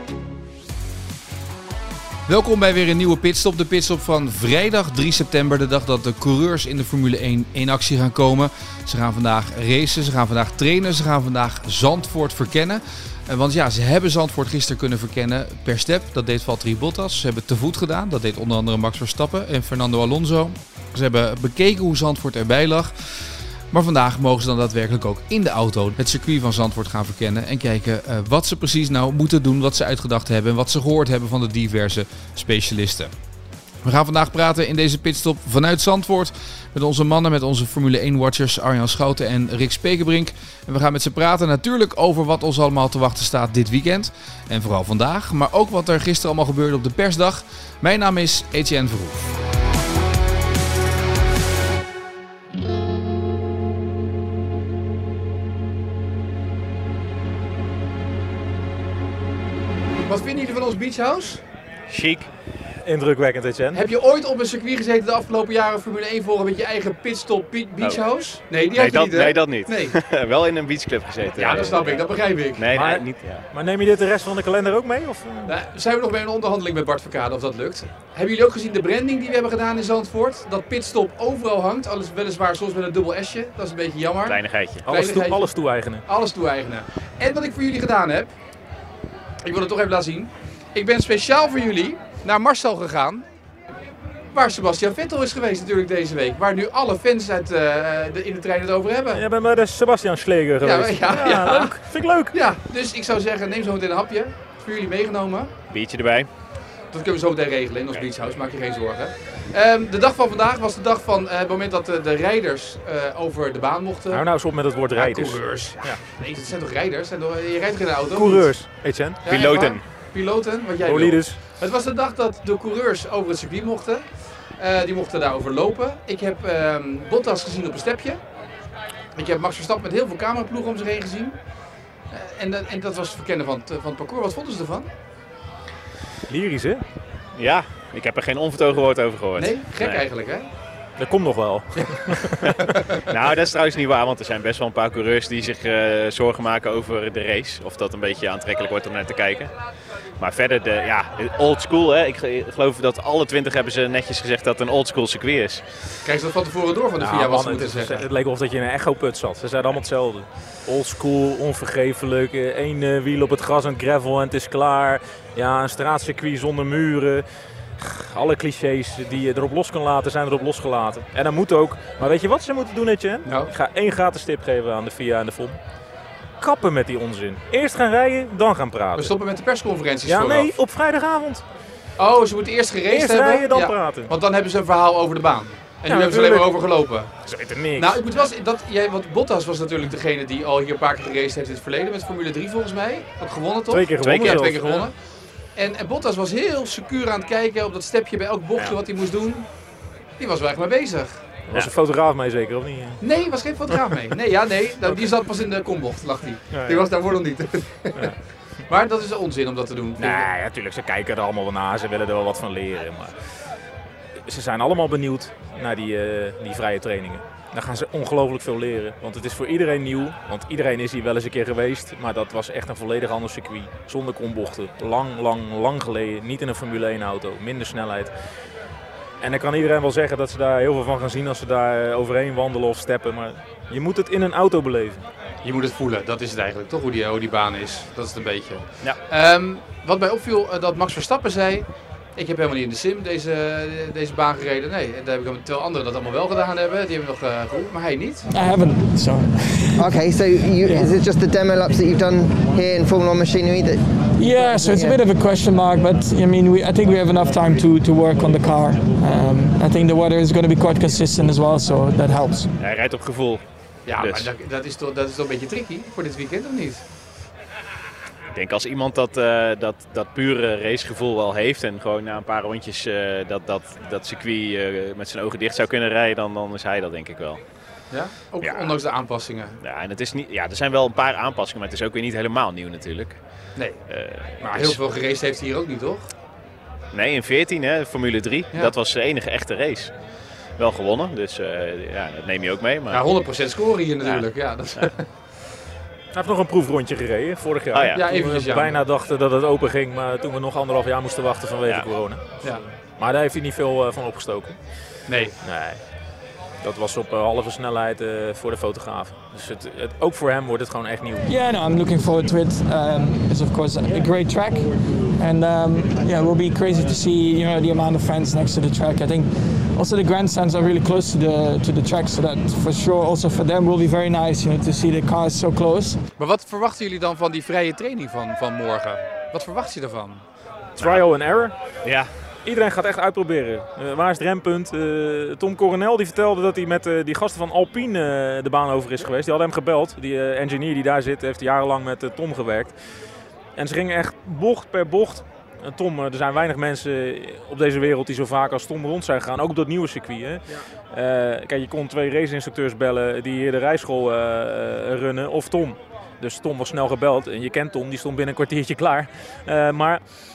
Welkom bij weer een nieuwe pitstop. De pitstop van vrijdag 3 september, de dag dat de coureurs in de Formule 1 in actie gaan komen. Ze gaan vandaag racen, ze gaan vandaag trainen, ze gaan vandaag Zandvoort verkennen. Eh, Want ja, ze hebben Zandvoort gisteren kunnen verkennen per step. Dat deed Valtteri Bottas. Ze hebben het te voet gedaan. Dat deed onder andere Max Verstappen en Fernando Alonso. Ze hebben bekeken hoe Zandvoort erbij lag. Maar vandaag mogen ze dan daadwerkelijk ook in de auto het circuit van Zandvoort gaan verkennen. En kijken eh, wat ze precies nou moeten doen, wat ze uitgedacht hebben en wat ze gehoord hebben van de diverse specialisten. We gaan vandaag praten in deze pitstop vanuit Zandvoort. Met onze mannen, met onze Formule 1-watchers Arjan Schouten en Rick Spekenbrink. En we gaan met ze praten natuurlijk over wat ons allemaal te wachten staat dit weekend. En vooral vandaag, maar ook wat er gisteren allemaal gebeurde op de persdag. Mijn naam is Etienne Verhoef. Wat vinden jullie van ons beachhouse? Chic. Indrukwekkend, Etienne. Heb je ooit op een circuit gezeten de afgelopen jaren Formule 1 volgen met je eigen pitstop be- beachhouse? Nee, die Nou. Nee had je dat, niet, hè? nee, dat niet. Nee. Wel in een beachclub gezeten. Ja, dat snap ik, dat begrijp ik. Nee, nee, Maar- niet. Ja. Maar neem je dit de rest van de kalender ook mee? Of, eh? Nou, zijn we nog bij een onderhandeling met Bart Verkade of dat lukt? Hebben jullie ook gezien de branding die we hebben gedaan in Zandvoort? Dat pitstop overal hangt, alles weliswaar soms met een dubbel S'je, dat is een beetje jammer. Kleinigheidje. alles, toe, kleinigheidje. alles toe-eigenen. Alles toe-eigenen. En wat ik voor jullie gedaan heb, ik wil het toch even laten zien. Ik ben speciaal voor jullie naar Marcel gegaan. Waar Sebastian Vettel is geweest natuurlijk deze week. Waar nu alle fans uit, eh, de, in de trein het over hebben. Jij bent bij de Sebastian Schleger Ja, geweest. ja, ja. leuk. Vind ik leuk. Ja, dus ik zou zeggen, neem zo meteen een hapje. Voor jullie meegenomen. Biertje erbij. Dat kunnen we zo meteen regelen in ons beachhouse, maak je geen zorgen. Ehm, de dag van vandaag was de dag van eh, het moment dat eh, de rijders eh, over de baan mochten. Hou nou eens op met het woord Ja, rijders. coureurs. Ja. Ja. Nee, het zijn toch rijders? Zijn toch- je rijdt geen auto? Coureurs, Etienne. Ja, echt Piloten. waar. Piloten, wat jij wil. Bolides. Het was de dag dat de coureurs over het circuit mochten. Eh, die mochten daarover lopen. Ik heb ehm, Bottas gezien op een stepje. Ik heb Max Verstappen met heel veel cameraploegen om zich heen gezien. Eh, en, dat- en dat was het verkennen van het, van het parcours. Wat vonden ze ervan? Lyrisch, hè? Ja, ik heb er geen onvertogen woord over gehoord. Nee? Gek Nee. eigenlijk, hè? Dat komt nog wel. Nou, dat is trouwens niet waar, want er zijn best wel een paar coureurs die zich eh, zorgen maken over de race. Of dat een beetje aantrekkelijk wordt om naar te kijken. Maar verder, de, ja, old school. Hè. Ik ge- geloof dat alle twintig hebben ze netjes gezegd dat het een old school circuit is. Krijg ze dat van tevoren door van de Nou, VIA man, was ze het, moeten is- zeggen. het leek alsof dat je in een echo-put zat. Ze zeiden allemaal hetzelfde. Oldschool, onvergeeflijk, eh, één eh, wiel op het gras en gravel en het is klaar. Ja, een straatcircuit zonder muren. Alle clichés die je erop los kan laten, zijn erop losgelaten. En dat moet ook. Maar weet je wat ze moeten doen, Etienne? Nou. Ik ga één gratis tip geven aan de VIA en de FOM. Kappen met die onzin. Eerst gaan rijden, dan gaan We praten. stoppen met de persconferenties Ja, vooraf. nee, op vrijdagavond. Oh, ze moeten eerst gereest Eerst hebben. rijden, dan Ja, praten. Want dan hebben ze een verhaal over de baan. En nu hebben ze alleen maar natuurlijk. over gelopen. Ze weten niks. Nou, ik moet wel zeggen, dat, jij, want Bottas was natuurlijk degene die al hier een paar keer gereest heeft in het verleden. Met Formule 3 volgens mij. Had gewonnen toch? Twee keer gewonnen Ja, zelfs, twee keer gewonnen. En, en Bottas was heel secuur aan het kijken op dat stepje bij elk bochtje Ja. wat hij moest doen. Die was wel echt mee bezig. Er was een fotograaf mee zeker, of niet? Nee, was geen fotograaf mee. Nee, ja, nee. nou, die zat pas in de kombocht, lag die. Ja, Die ja. was daarvoor nog niet. maar dat is onzin om dat te doen. Nou, ja, natuurlijk. Ze kijken er allemaal wel naar. Ze willen er wel wat van leren. Maar ze zijn allemaal benieuwd naar die, eh, die vrije trainingen. Daar gaan ze ongelooflijk veel leren. Want het is voor iedereen nieuw. Want iedereen is hier wel eens een keer geweest. Maar dat was echt een volledig ander circuit. Zonder kombochten. Lang, lang, lang geleden. Niet in een Formule 1 auto. Minder snelheid. En dan kan iedereen wel zeggen dat ze daar heel veel van gaan zien als ze daar eh, overheen wandelen of steppen. Maar je moet het in een auto beleven. Je moet het voelen, dat is het eigenlijk toch, hoe die, hoe die baan is. Dat is het een beetje. Ja. Ehm, wat mij opviel, eh, dat Max Verstappen zei, ik heb helemaal niet in de sim deze, deze baan gereden. Nee, en daar heb ik hem, terwijl anderen dat allemaal wel gedaan hebben, die hebben nog eh geroepen, maar hij niet. I haven't. So Okay, so you, is it just the demo laps that you've done here in Formula One Machinery that yeah, so it's a bit of a question mark, but I mean, we, I think we have enough time to, to work on the car. Um, I think the weather is going to be quite consistent as well, so that helps. Hij rijdt op gevoel. Ja, Dus. maar dat, dat is toch, dat is toch een beetje tricky voor dit weekend, of niet? Ik denk als iemand dat, eh, dat, dat pure racegevoel wel heeft en gewoon na een paar rondjes eh, dat, dat, dat circuit eh, met zijn ogen dicht zou kunnen rijden, dan, dan is hij dat denk ik wel. Ja? Ook Ja. ondanks de aanpassingen. Ja, en het is niet, ja, er zijn wel een paar aanpassingen, maar het is ook weer niet helemaal nieuw natuurlijk. Nee. Eh, Maar het heel is- veel gereisd heeft hij hier ook niet, toch? Nee, in 14, hè, Formule 3. Ja. Dat was de enige echte race. Wel gewonnen, dus eh, ja, dat neem je ook mee. Maar... Ja, 100% scoren hier natuurlijk. Ja, dat, Hij heeft nog een proefrondje gereden vorig jaar. Ah, ja. Ja, Toen we eventjes, ja. bijna dachten dat het open ging, maar toen we nog anderhalf jaar moesten wachten vanwege Ja. corona. ja. Maar daar heeft hij niet veel eh, van opgestoken. Nee. Nee. Dat was op eh, halve snelheid eh, voor de fotograaf. Dus het, het- ook voor hem wordt het gewoon echt nieuw. Yeah, no, I'm looking forward to it. Um, it's of course a great track, and um, yeah, it will be crazy to see you know the amount of fans next to the track. I think also the grandstands are really close to the to the track, so that for sure also for them will be very nice, you know, to see the cars so close. Maar wat verwachten jullie dan van die vrije training van, van morgen? Wat verwacht je daarvan? Trial and error. Ja, Iedereen gaat echt uitproberen. Eh, waar is het rempunt? Eh, Tom Coronel die vertelde dat hij met eh, die gasten van Alpine eh, de baan over is geweest. Die hadden hem gebeld. Die eh, engineer die daar zit heeft jarenlang met eh, Tom gewerkt. En ze gingen echt bocht per bocht. En Tom, eh, er zijn weinig mensen op deze wereld die zo vaak als Tom rond zijn gegaan. Ook op dat nieuwe circuit. Hè? Eh, kijk, je kon twee raceinstructeurs bellen die hier de rijschool eh, eh, runnen. Of Tom. Dus Tom was snel gebeld. En je kent Tom, die stond binnen een kwartiertje klaar. Eh, maar